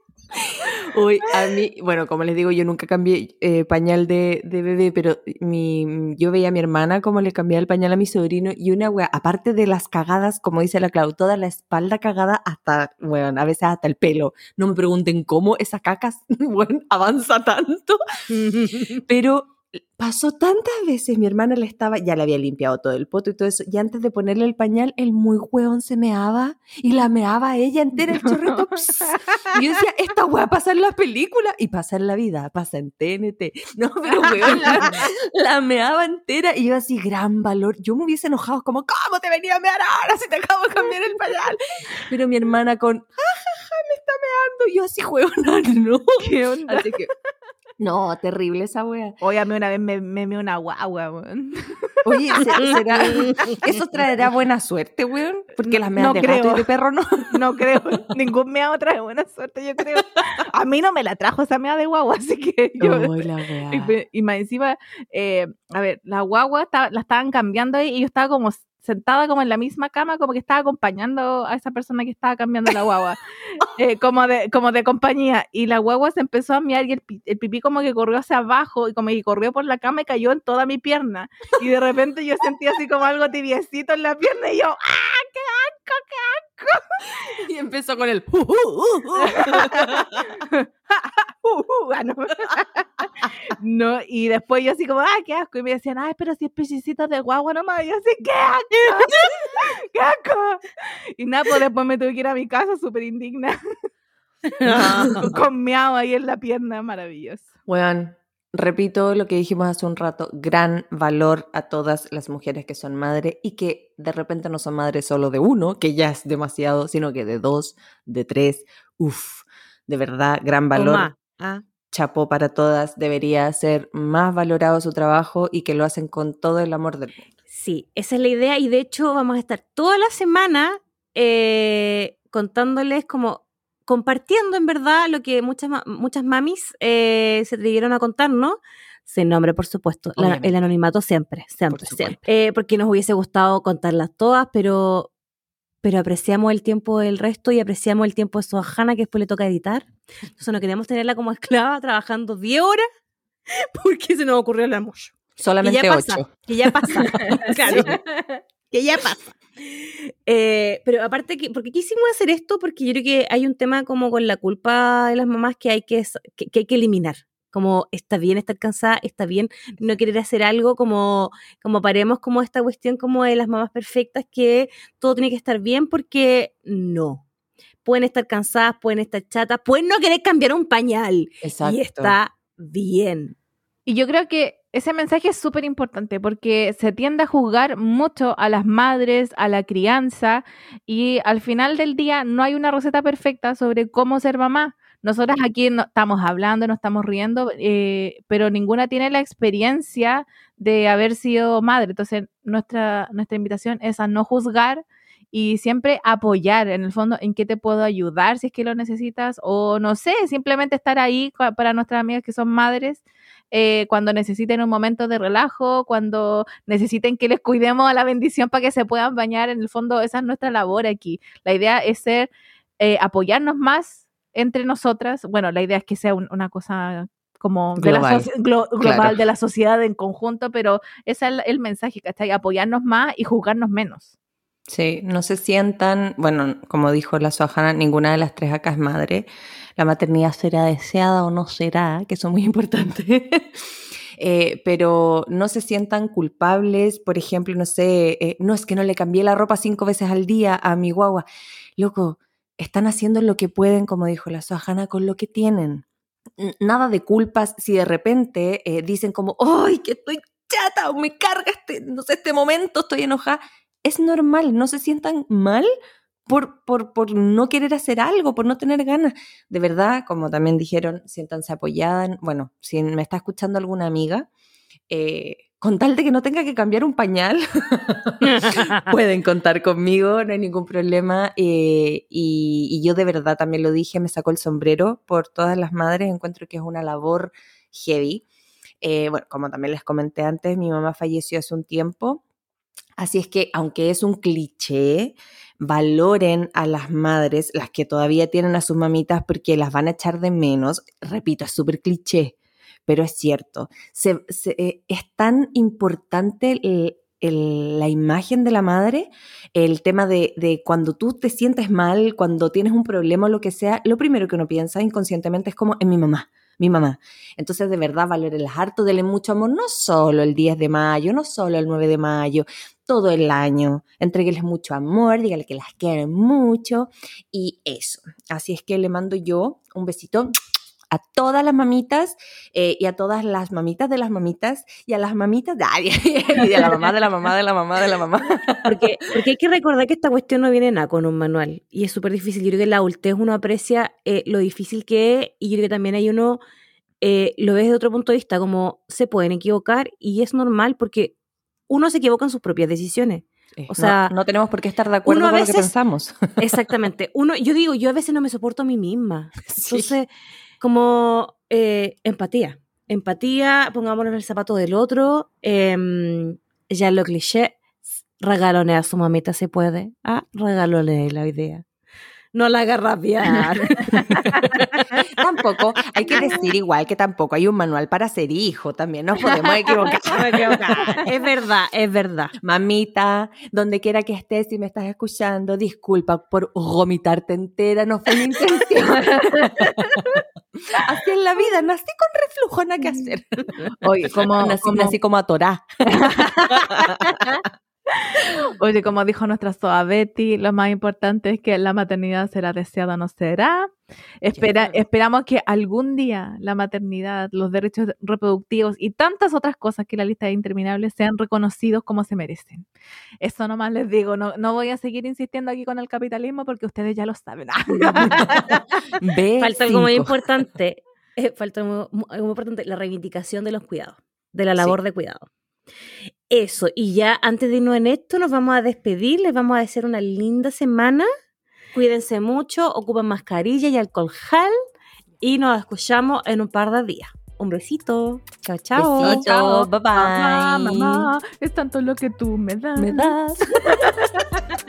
Uy, a mí, bueno, como les digo, yo nunca cambié eh, pañal de, de, bebé, pero mi, yo veía a mi hermana como le cambiaba el pañal a mi sobrino y una wea, aparte de las cagadas, como dice la Clau, toda la espalda cagada hasta, bueno, a veces hasta el pelo. No me pregunten cómo esa cacas, bueno, avanza tanto, pero pasó tantas veces, mi hermana le estaba, ya le había limpiado todo el poto y todo eso, y antes de ponerle el pañal, el muy hueón se meaba y la meaba ella entera, el chorrito. y yo decía, esta hueá pasa en las películas y pasa en la vida, pasa en TNT. No, pero hueón, la, meaba entera y yo así, gran valor. Yo me hubiese enojado, como, ¿cómo te venía a mear ahora si te acabo de cambiar el pañal? Pero mi hermana con, jajaja, me está meando. Y yo así, hueón, no. ¿Qué onda? Así que no, terrible esa wea. Oye, a mí una vez me, me, una guagua, weón. Oye, ¿será, ¿eso traerá buena suerte, weón? Porque las meas de gato y de perro no. No creo. Ningún meado trae buena suerte, yo creo. A mí no me la trajo esa mea de guagua, así que yo... la y, y, más encima, eh, a ver, la guagua la estaban cambiando ahí y yo estaba como sentada como en la misma cama, como que estaba acompañando a esa persona que estaba cambiando la guagua, eh, como, de, como de compañía. Y la guagua se empezó a mirar y el, pipí como que corrió hacia abajo y como que corrió por la cama y cayó en toda mi pierna. Y de repente yo sentí así como algo tibiecito en la pierna y yo, ¡ah, qué asco, qué asco! Y empezó con el... Ah, no. y después yo así como, ¡ay, qué asco! Y me decían, ¡ay, pero si es pechicito de guagua nomás! Y yo así, ¡qué asco! ¡Qué asco! Y nada, pues después me tuve que ir a mi casa súper indigna. con miau ahí en la pierna, maravilloso. Bueno, repito lo que dijimos hace un rato, gran valor a todas las mujeres que son madres y que de repente no son madres solo de uno, que ya es demasiado, sino que de dos, de tres, uff, de verdad, gran valor. Ah. Chapó para todas, debería ser más valorado su trabajo y que lo hacen con todo el amor del mundo. Sí, esa es la idea y de hecho vamos a estar toda la semana eh, contándoles como compartiendo en verdad lo que muchas, muchas mamis eh, se atrevieron a contarnos. Sin nombre, por supuesto. el anonimato siempre, siempre, siempre. Eh, porque nos hubiese gustado contarlas todas, pero pero apreciamos el tiempo del resto y apreciamos el tiempo de su ajana que después le toca editar. Entonces no queremos tenerla como esclava trabajando 10 horas porque se nos ocurrió hablar mucho. Solamente que ya pasa, ocho. Que ya pasa. claro. Que ya pasa. Eh, pero aparte, que, ¿por qué quisimos hacer esto? Porque yo creo que hay un tema como con la culpa de las mamás que hay que, que, que hay que eliminar. Como está bien estar cansada, está bien no querer hacer algo, como, como paremos como esta cuestión como de las mamás perfectas que todo tiene que estar bien porque no. Pueden estar cansadas, pueden estar chatas, pueden no querer cambiar un pañal. Exacto. Y está bien. Y yo creo que ese mensaje es súper importante porque se tiende a juzgar mucho a las madres, a la crianza y al final del día no hay una receta perfecta sobre cómo ser mamá. Nosotras aquí no, estamos hablando, no estamos riendo, eh, pero ninguna tiene la experiencia de haber sido madre. Entonces, nuestra, nuestra invitación es a no juzgar y siempre apoyar en el fondo en qué te puedo ayudar si es que lo necesitas o no sé, simplemente estar ahí para nuestras amigas que son madres eh, cuando necesiten un momento de relajo, cuando necesiten que les cuidemos a la bendición para que se puedan bañar, en el fondo esa es nuestra labor aquí. La idea es ser, eh, apoyarnos más entre nosotras. Bueno, la idea es que sea un, una cosa como global, de la glo global claro. de la sociedad en conjunto, pero ese es el, el mensaje, ¿cachai? Apoyarnos más y juzgarnos menos. Sí, no se sientan, bueno, como dijo la Sohana, ninguna de las tres acá es madre. La maternidad será deseada o no será, que eso es muy importante. eh, pero no se sientan culpables, por ejemplo, no sé, eh, no es que no le cambié la ropa cinco veces al día a mi guagua. Loco, están haciendo lo que pueden, como dijo la Sohana, con lo que tienen. Nada de culpas si de repente eh, dicen como, ¡ay, que estoy chata! Me carga este, no sé, este momento, estoy enojada. Es normal, no se sientan mal por, por, por no querer hacer algo, por no tener ganas. De verdad, como también dijeron, siéntanse apoyadas. Bueno, si me está escuchando alguna amiga, eh, con tal de que no tenga que cambiar un pañal, pueden contar conmigo, no hay ningún problema. Eh, y, y, yo de verdad también lo dije, me sacó el sombrero por todas las madres, encuentro que es una labor heavy. Eh, bueno, como también les comenté antes, mi mamá falleció hace un tiempo, así es que aunque es un cliché, valoren a las madres, las que todavía tienen a sus mamitas porque las van a echar de menos. Repito, es súper cliché pero es cierto. Se, eh, es tan importante el, el, la imagen de la madre, el tema de, de, cuando tú te sientes mal, cuando tienes un problema o lo que sea, lo primero que uno piensa inconscientemente es como en mi mamá. Mi mamá. Entonces, de verdad, valórenlas harto, denle mucho amor, no solo el 10 de mayo, no solo el 9 de mayo, todo el año. Entrégueles mucho amor, díganle que las quieren mucho y eso. Así es que le mando yo un besito a todas las mamitas eh, y a todas las mamitas de las mamitas y a las mamitas de, ay, y de la mamá de la mamá de la mamá de la mamá. Porque, porque hay que recordar que esta cuestión no viene nada con un manual y es súper difícil. Yo creo que la adultez uno aprecia eh, lo difícil que es y yo creo que también hay uno eh, lo ves de otro punto de vista, como se pueden equivocar y es normal porque uno se equivoca en sus propias decisiones. O sea, no, no, tenemos por qué estar de acuerdo con veces, lo que pensamos. Exactamente. Uno, yo digo, yo a veces no me soporto a mí misma. Sí. Como eh, empatía. Empatía, pongámonos en el zapato del otro. Eh, ya lo cliché, regalone a su mamita si puede. Ah, regalone la idea. No la haga rabiar. tampoco, hay que decir igual que tampoco hay un manual para ser hijo, también nos podemos equivocar. es verdad, es verdad. Mamita, donde quiera que estés, si me estás escuchando, disculpa por vomitarte entera, no fue mi intención. Así en la vida, nací con reflujo, nada que hacer. Oye, como, nací, como... nací como atorá. Oye, como dijo nuestra Soa Betty, lo más importante es que la maternidad será deseada o no será. Espera, esperamos que algún día la maternidad, los derechos reproductivos y tantas otras cosas que la lista es interminable sean reconocidos como se merecen. Eso nomás les digo, no, no voy a seguir insistiendo aquí con el capitalismo porque ustedes ya lo saben. falta algo muy importante, eh, falta algo muy importante, la reivindicación de los cuidados, de la labor sí. de cuidado. Eso, y ya antes de irnos en esto, nos vamos a despedir, les vamos a desear una linda semana. Cuídense mucho, ocupen mascarilla y alcohol gel y nos escuchamos en un par de días. Un besito. Chao, chao. Besito, chao. Bye bye. Mamá, mamá, es tanto lo que tú me das. Me das.